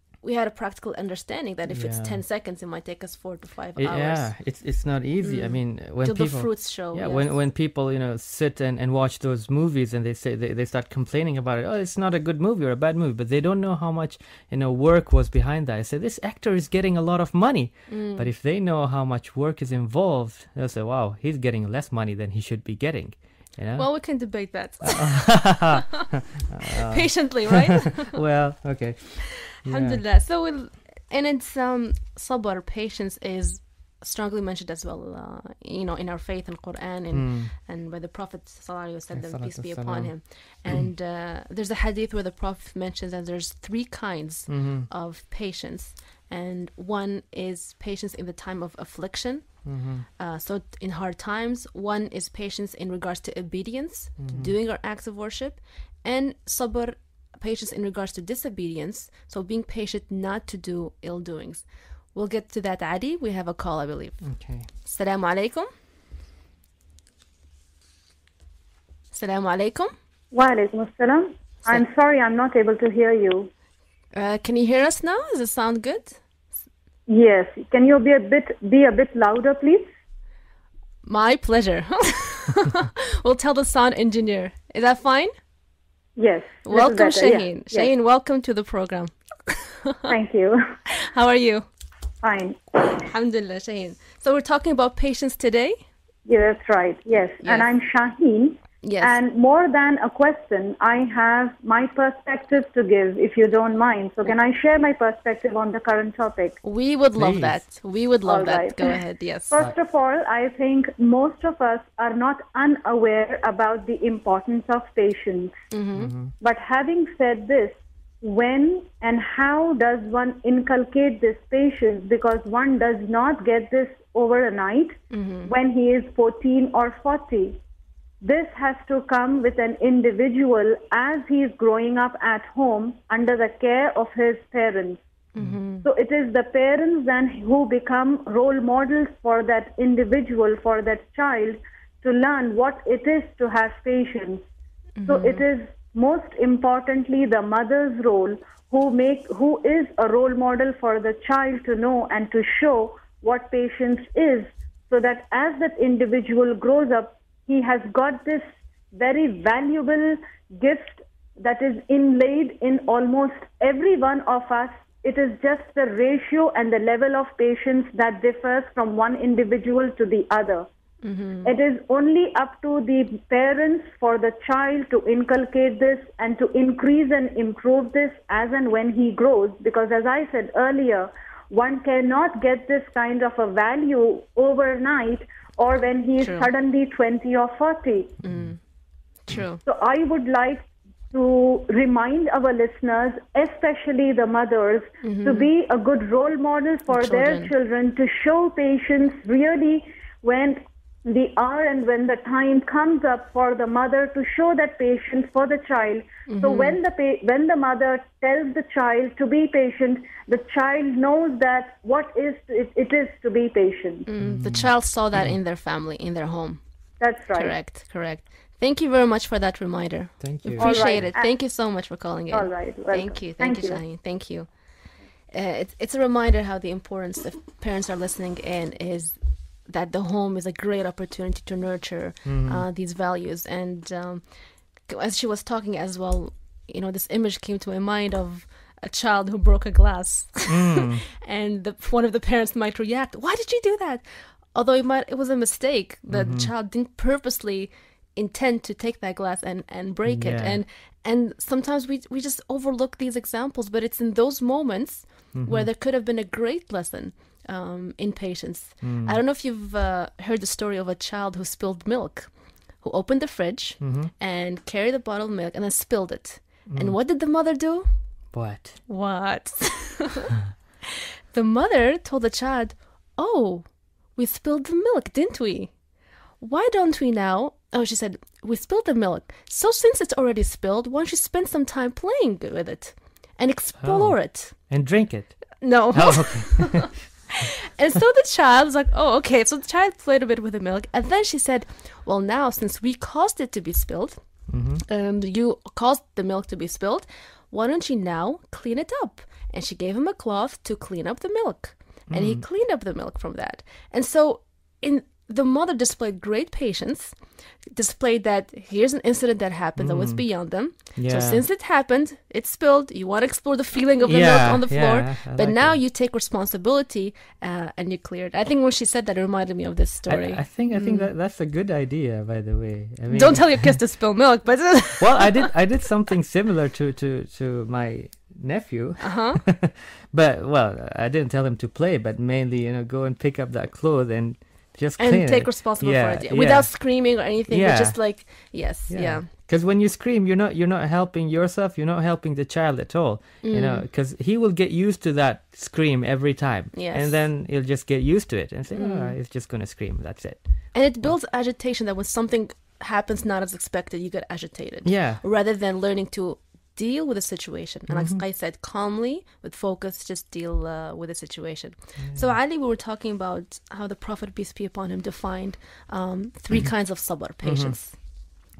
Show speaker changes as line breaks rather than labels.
we had a practical understanding that if it's 10 seconds it might take us 4 to 5
It-
hours
yeah, it's it's not easy. I
Mm.
mean, when
till the
people
fruits show
yeah,
yes.
when when people you know sit and, and watch those movies and they say they, they start complaining about it. Oh, it's not a good movie or a bad movie, but they don't know how much you know work was behind that. I say this actor is getting a lot of money,
Mm.
but if they know how much work is involved, they'll say, "Wow, he's getting less money than he should be getting." You know?
well we can debate that patiently right
well, okay.
Alhamdulillah. So and it's um sabr patience is strongly mentioned as well uh, you know in our faith and quran and
Mm.
and by the prophet sallallahu alaihi wasallam, peace be upon him. And uh, there's a hadith where the prophet mentions that there's three kinds
Mhm.
of patience. And one is patience in the time of affliction.
Mhm.
uh, so in hard times one is patience in regards to obedience to doing our acts of worship. And sabr patience in regards to disobedience so being patient not to do ill doings we'll get to that adi we have a call i believe
Okay.
assalamu alaikum assalamu alaikum
Walaikum assalam. I'm sorry I'm not able to hear you.
uh, can you hear us now does it sound good
Yes. Can you be a bit be a bit louder, please?
my pleasure we'll tell the sound engineer is that fine
Yes.
welcome
better, yeah,
shaheen
yes.
shaheen welcome to the program
Thank you.
how are you
Fine.
Alhamdulillah, Shaheen. So we're talking about patience today.
Yeah, that's right. Yes.
Yes.
And I'm Shaheen.
Yes.
And more than a question, I have my perspective to give, if you don't mind. So, can I share my perspective on the current topic?
We would love that. We would love
All
that.
right.
Go ahead. Yes.
First of all, I think most of us are not unaware about the importance of patience. Mm-hmm. Mm-hmm. But having said this, when and how does one inculcate this patience? Because one does not get this overnight mm-hmm. when he is 14 or 40. This has to come with an individual as he is growing up at home under the care of his parents. Mm-hmm. So it is the parents then who become role models for that individual, for that child, to learn what it is to have patience. So mm-hmm. it is most importantly the mother's role who make who is a role model for the child to know and to show what patience is, so that as that individual grows up, he has got this very valuable gift that is inlaid in almost every one of us. It is just the ratio and the level of patience that differs from one individual to the other. Mm-hmm. It is only up to the parents for the child to inculcate this and to increase and improve this as and when he grows. Because, as I said earlier, one cannot get this kind of a value overnight or when he is
True.
suddenly 20 or 40. Mm.
True.
So I would like to remind our listeners, especially the mothers, to mm-hmm. be a good role model for their
Children.
children to show patience really when the hour and when the time comes up for the mother to show that patience for the child. So when the pa- when the mother tells the child to be patient, the child knows that what is it, it is to be patient.
Mm, The child saw that in their family, in their home.
That's right.
Correct. Correct. Thank you very much for that reminder.
Thank you.
Appreciate
All right.
it. Thank you so much for calling in.
All right.
Thank you. Thank,
Thank
you,
you.
Shaheen. Thank you. Uh, it's, it's a reminder how the importance, if parents are listening in, is that the home is a great opportunity to nurture uh, these values. And um, as she was talking as well, you know, this image came to my mind of a child who broke a glass, and the, one of the parents might react, "Why did you do that?" Although it might, it was a mistake. The child didn't purposely intend to take that glass and and break it. And and sometimes we we just overlook these examples, but it's in those moments where there could have been a great lesson um, in patience. I don't know if you've uh, heard the story of a child who spilled milk, who opened the fridge and carried a bottle of milk and then spilled it. And what did the mother do?
What?
What? the mother told the child, Oh, we spilled the milk, didn't we? Why don't we now? Oh, she said, We spilled the milk. So since it's already spilled, why don't you spend some time playing with it and explore it?
And drink it.
No.
Oh, okay.
And so the child was like, oh, okay. So the child played a bit with the milk. And then she said, well, now since we caused it to be spilled, um, you caused the milk to be spilled, why don't you now clean it up? And she gave him a cloth to clean up the milk. And he cleaned up the milk from that. And so in the mother displayed great patience, displayed that here's an incident that happened that was beyond them.
Yeah.
So since it happened, it spilled, you want to explore the feeling of the
Yeah,
milk on the floor.
yeah,
but
like
now
that.
you take responsibility uh, and you clear it. I think when she said that, it reminded me of this story.
I, I think I think that that's a good idea. By the way, I mean,
Don't tell your kids to spill milk, but
well, I did I did something similar to to to my nephew.
uh-huh.
but well, I didn't tell him to play, but mainly you know go and pick up that cloth and just
and take
it.
responsibility
Yeah,
for it
yeah.
without screaming or anything. But just like yes, yeah.
Because when you scream, you're not you're not helping yourself. You're not helping the child at all. You
Mm.
know, because he will get used to that scream every time,
Yes. Mm.
and then he'll just get used to it and say, "Oh, it's just gonna scream. That's it."
And it builds agitation that when something happens not as expected, you get agitated.
Yeah.
Rather than learning to deal with the situation. And
Mm-hmm.
like I said, calmly, with focus, just deal uh, with the situation. So, Ali, we were talking about how the Prophet, peace be upon him, defined um, 3
Mm-hmm.
kinds of sabr, patience.